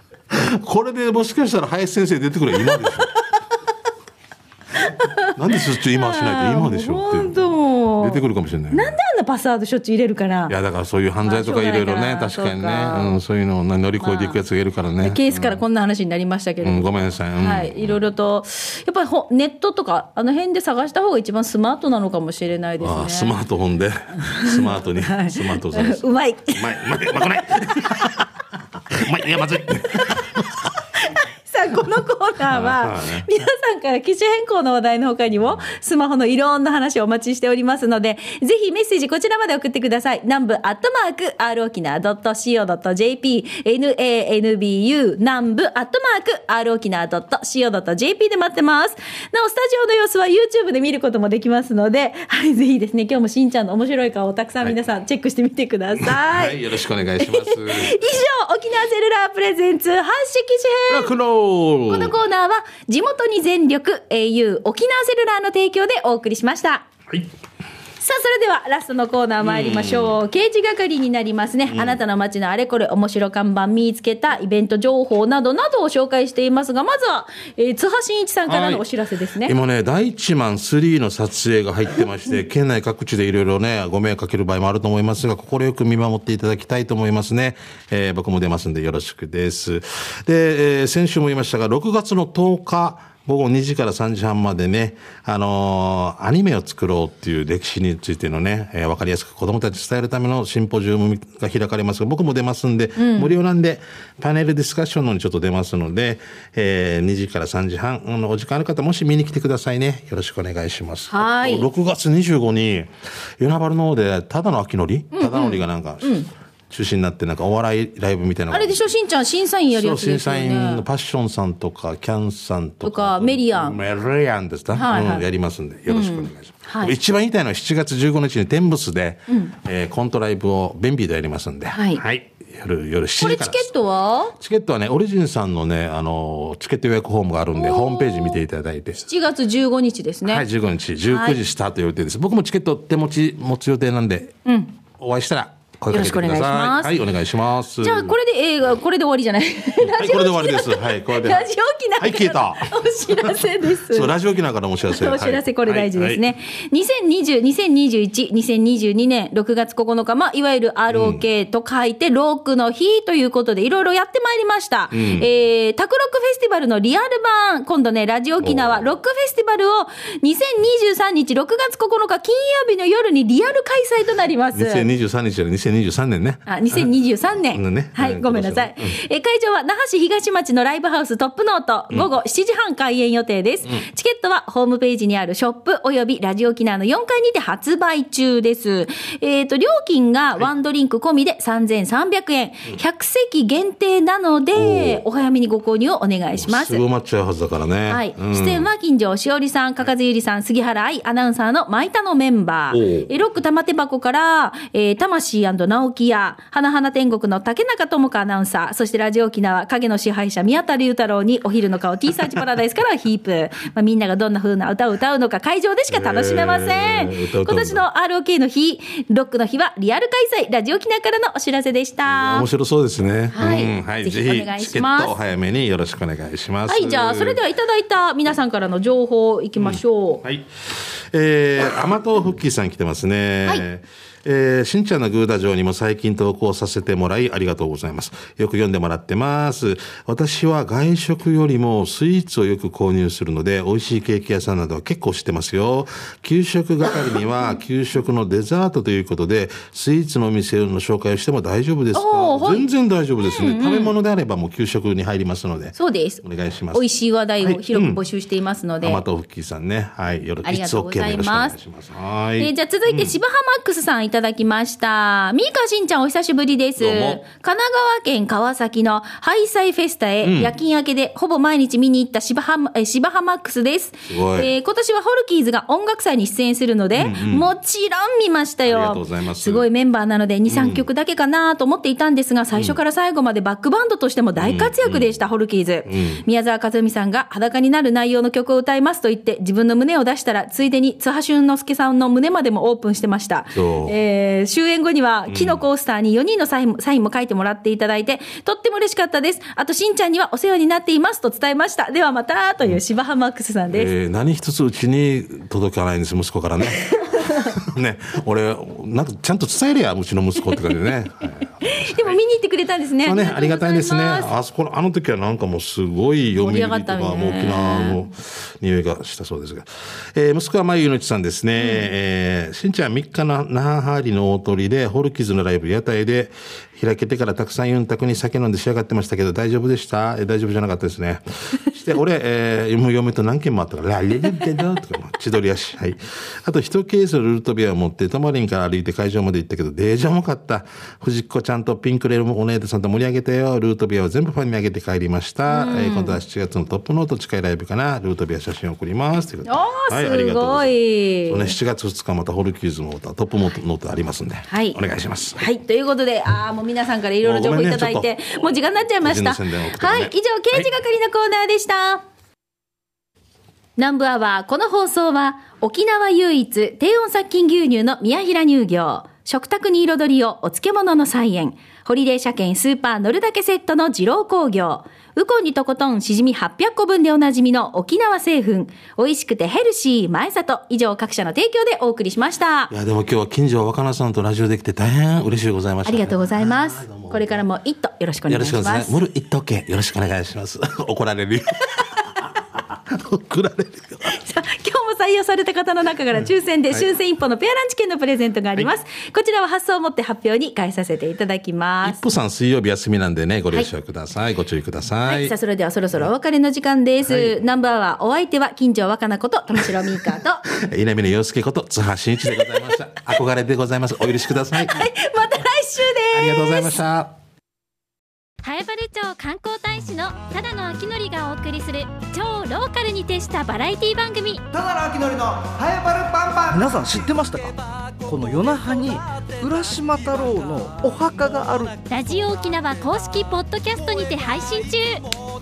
これでもしかしたら林先生出てくる今でしょなんでそっち今はしないと今でしょ本って当もう出てくるかもしれないよねなんであんなパスワードしょっちゅう入れるかないやだからそういう犯罪とかいろいろねまあ確しょうがかないかにねらそうかうん、そういうのを乗り越えていくやつがいるからね、ケースからこんな話になりましたけれどうも、ん、ごめんなさい、うんはい、いろいろと、やっぱりほネットとか、あの辺で探した方が一番スマートなのかもしれないですあね。あスマートフォ ンでスマートに、スマートフォンですうまい。うまいうまいうまくないうまいいやまずいさあ、このコーナーはあーね、皆さんから機種変更の話題の他にも、スマホのいろんな話をお待ちしておりますので、ぜひメッセージこちらまで送ってください。南部アットマーク、r 沖縄 .co.jp、nanbu、南部アットマーク、r 沖縄 .co.jp で待ってます。なお、スタジオの様子は YouTube で見ることもできますので、はい、ぜひですね、今日もしんちゃんの面白い顔をたくさん皆さんチェックしてみてくださ。はいいよろしくお願いします 以上、沖縄セルラープレゼンツ、発式紙編ラクロこのコーナーは地元に全力 au 沖縄セルラーの提供でお送りしました。はいさあ、それではラストのコーナー参りましょう。刑事係になりますね。あなたの街のあれこれ面白看板見つけたイベント情報などなどを紹介していますが、まずは、えー津波真一さんからのお知らせですね。今ね、第一マン3の撮影が入って まして、県内各地でいろいろね、ご迷惑かける場合もあると思いますが、心よく見守っていただきたいと思いますね。えー僕も出ますんでよろしくです。で、えー先週も言いましたが、6月の10日、午後2時から3時半までね、あのーアニメを作ろうっていう歴史についてのね、えーわかりやすく子供たちに伝えるためのシンポジウムが開かれますが、僕も出ますんで、無料なんで、パネルディスカッションの方にちょっと出ますので、えー2時から3時半のお時間ある方、もし見に来てくださいね。よろしくお願いします。はい6月25日、与那原の方で、ただの秋のり、ただのりがなんか、中心になって、なんかお笑いライブみたいなのあがれでしょしんちゃん審査員やるそやうつで審すよ査ね員のパッションさんとかキャンさんとかとかメリアンメリアンですか、はいはいうんやりますんでよろしくお願いします、うんはい一番言いたいのは7月15日にテンブスで、えーコントライブをベンビーでやりますんで、はい夜夜7時こかられでチすケットはチケットはねオリジンさんのねあのチケット予約フォームがあるんでおーホームページ見ていただいて7月15日ですね、はい、15日、19時スタート予定です。僕もチケット手持ち、持つ予定なんで、お会いしたら声かけてください。よろしくお願いしますはい、お願いします。じゃあこれで映画これで終わりじゃないはラい、ジこオれで終わりです。はい、これで。ラジオ機なはい、消えた。お知らせですそう、ラジオ機ながらのお知らせ。 お知らはせいこれ大事ですね。。2020、2021、2022年6月9日、まあ、いわゆる ROK と書いて、ロークの日ということで、いろいろやってまいりました。えー、タクロックフェスティバルのリアル版、今度ね、ラジオ沖縄おーロックフェスティバルを2023日、6月9日金曜日の夜にリアル開催となります。はい2023日より2023年ね。あ、2023年。ねはうい、んごめんなさい。え、会場は那覇市東町のライブハウストップノート、午後7時半開演予定です。チケットはホームページにあるショップおよびラジオ沖縄の4階にて発売中です。えっ、と、料金がワンドリンク込みで3300円、100席限定なので、お早めにご購入をお願いしますす。ぐ埋まっちゃうはずだからね。はい、うん出演は金城しおりさん、かかずゆりさん、杉原愛アナウンサーの舞田のメンバーお、うえロック玉手箱から、えー、魂直樹や、花々天国の竹中智香アナウンサー、そしてラジオ沖縄、影の支配者、宮田龍太郎に、お昼の顔、T サーチパラダイスからヒープ、 まあ、みんながどんな風な歌を歌うのか、会場でしか楽しめません。えー歌う歌う今年の ROK の日、ロックの日はリアル開催、ラジオ沖縄からのお知らせでした。面白そうですね。はいうんはい、ぜぜひお願いひ、しますチケットお早めによろしくお願いします。はい、じゃあ、それではいただいた皆さんからの情報いきましょう。はい。えー、甘党フッキーさん来てますね。はいえーしんちゃんのグーダ城にも最近投稿させてもらいありがとうございます。よく読んでもらってます。私は外食よりもスイーツをよく購入するので、美味しいケーキ屋さんなどは結構知ってますよ。給食係 には給食のデザートということで、スイーツのお店の紹介をしても大丈夫ですか、おーはい全然大丈夫ですね、食べ物であればもう給食に入りますので、そうですお。願いします。美味しい話題はいを広く募集していますので。アマトフキーさんね。はい。よろありがとうございますいつ OK よろしくお願いします。はえい。ーじゃあ続いて、柴浜マックスさんいただきました。ミーカしんちゃんお久しぶりです。どう神も奈川県川崎のハイサイフェスタへ夜勤明けでほぼ毎日見に行った柴浜、えー柴浜マックスです。ごいえー今年はホルキーズが音楽祭に出演するので、もちろん見ましたよ。ありがとうございますごいメンバーなので2、3曲だけかなと思っていたんですが、最初から最後までバックバンドとしても大活躍でした、ホルキーズ。宮沢和美さんが裸になる内容の曲を歌いますと言って、自分の胸を出したら、ついでに津波俊之介さんの胸までもオープンしてました。そうえー終演後には、木のコースターに4人のサインサインも書いてもらっていただいて、とっても嬉しかったです。あと、しんちゃんにはお世話になっていますと伝えました。ではまた、という柴浜マックスさんです。えー何一つうちに届かないんです、息子からね。 ね、俺、なんかちゃんと伝えりゃ、うちの息子って感じでね。はいでも見に行ってくれたんですね。まあね、ありがたいですね。ありがとうございますあそこの、あの時はなんかもうすごい読盛りみ上が入っりとたみか、たいねもう沖縄の匂いがしたそうですが。えー息子はまゆのちさんですね。えーしんちゃん3日の那覇ハーリの大鳥で、ホルキズのライブ屋台で開けてからたくさんユンタクに酒飲んで仕上がってましたけど、大丈夫でしたえー大丈夫じゃなかったですね。して、俺、えー、も う嫁と何件もあったから、ラリリリリとか、千鳥足。はい。あと、一ケースのルートビアを持って、タマリンから歩いて会場まで行ったけど、デージャもかった。藤子ちゃんとピンクレールもお姉さんと盛り上げたよ。ルートビアを全部ファンにあげて帰りました。えー今度は7月のトップノート近いライブかな。ルートビア写真を送ります。ということおでーはいすごいありがとうございますそうね、7月2日またホルキューズの歌、トップノートノートありますんで、はいお願いします。はい、ということで、ああ、もう皆さんからいろいろ情報いただいもうごてめんねちょっ、ともう時間になっちゃいました。個人の宣伝を送ってねはい、以上、刑事係のコーナーでした。南部アワー、この放送は、沖縄唯一低温殺菌牛乳の宮平乳業、食卓に彩りをお漬物の菜園、ホリデー車検スーパー乗るだけセットの二郎工業、ウコンにとことんしじみ800個分でおなじみの沖縄製粉、美味しくてヘルシー前里、以上各社の提供でお送りしましたい。や、でも今日は近所若菜さんとラジオできて大変嬉しいございましあた。りがとうございますあーどう。もこれからも一途よろしくおよ願ろいししくお願いしまます す。。無理言っとけ。よろしくお願いします。怒られるよ。送られるよ。さあ今日も採用された方の中から抽選で、春戦一歩のペアランチ券のプレゼントがあります。こちらは発送をもって発表に返させていただきま一す。歩さん水曜日休みなんでね、ご了承ください。ご注意くださ。はいい、さあそれではそろそろお別れの時間です。はいナンバーワンお相手は金城若菜こと玉城ミーカーと。は稲見の洋介こと津波真一でございました。憧れでございます。お許しくださ い。い、また来週です。ありがとうございました。ハエバレ町観光大使のただの秋のりがお送りする超ローカルに徹したバラエティ番組田原明典のハエバルパンパン皆さん知ってましたかこの夜那覇に浦島太郎のお墓があるラジオ沖縄公式ポッドキャストにて配信中